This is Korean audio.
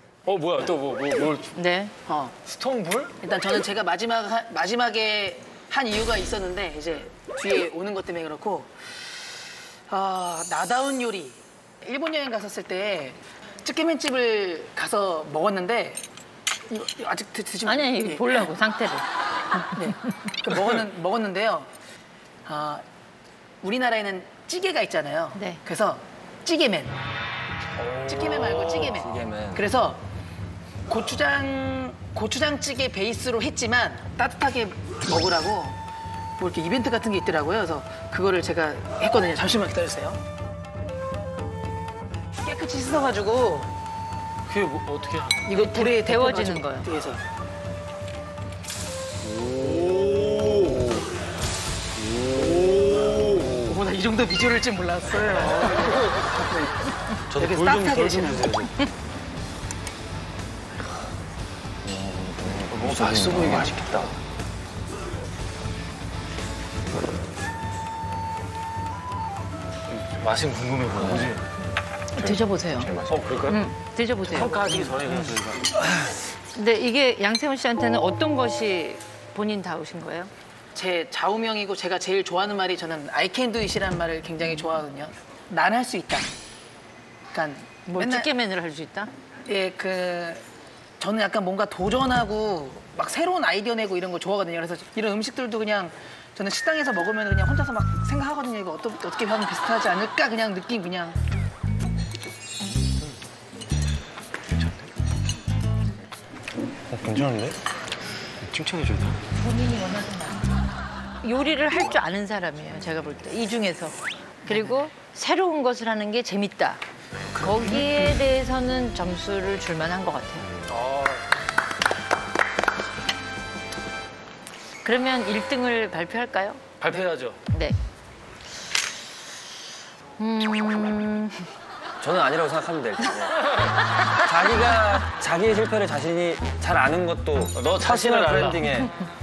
어 뭐야 또 뭐 뭐 뭘 네. 어. 스톤 불? 일단 저는 제가 마지막 하- 마지막에 한 이유가 있었는데 이제 뒤에 오는 것 때문에 그렇고 아 나다운 요리 일본 여행 갔었을 때 찌개면 집을 가서 먹었는데 이거, 이거 아직 드, 드시면 아니, 아니 예. 보려고 상태를. 네. 그 먹었는, 먹었는데요. 아, 우리나라에는 찌개가 있잖아요. 네. 그래서 찌개맨. 찌개맨 말고 찌개맨. 찌개맨. 그래서 고추장 고추장찌개 베이스로 했지만 따뜻하게 먹으라고 뭐 이렇게 이벤트 같은 게 있더라고요. 그래서 그거를 제가 했거든요. 잠시만 기다려주세요. 깨끗이 씻어가지고 그게 뭐, 어떻게 하는 거야? 이거 불에 데워지는 거예요. 뒤에서. 오, 정도 비주얼일 줄 몰랐어요. 저도 되게 해주시는 주세요. 너무 맛있어 보이게 맛있겠다. 맛은 궁금해 보여. 드셔보세요. 어 그럴까요? 음, 드셔보세요. 평가하시기 전에 그냥 저희가 근데 이게 양세훈 씨한테는 어떤 것이 본인 다우신 거예요? 제 좌우명이고 제가 제일 좋아하는 말이 저는 I can do it이라는 말을 굉장히 좋아하거든요. 난 할 수 있다. 그러니까 뭐 찌개맨을 할 수 있다? 예, 그 저는 약간 뭔가 도전하고 막 새로운 아이디어 내고 이런 거 좋아하거든요. 그래서 이런 음식들도 그냥 저는 식당에서 먹으면 그냥 혼자서 막 생각하거든요. 이거 어떠, 어떻게 하면 비슷하지 않을까 그냥 느낌 그냥. 어, 괜찮은데? 칭찬해줘야 돼. 요리를 할 줄 아는 사람이에요. 제가 볼 때. 이 중에서. 그리고 새로운 것을 하는 게 재밌다. 거기에 대해서는 점수를 줄 만한 것 같아요. 그러면 1등을 발표할까요? 발표해야죠. 네. 음, 저는 아니라고 생각하면 될 텐데. 자기가 자기의 실패를 자신이 잘 아는 것도 너 자신을 알라. 브랜딩의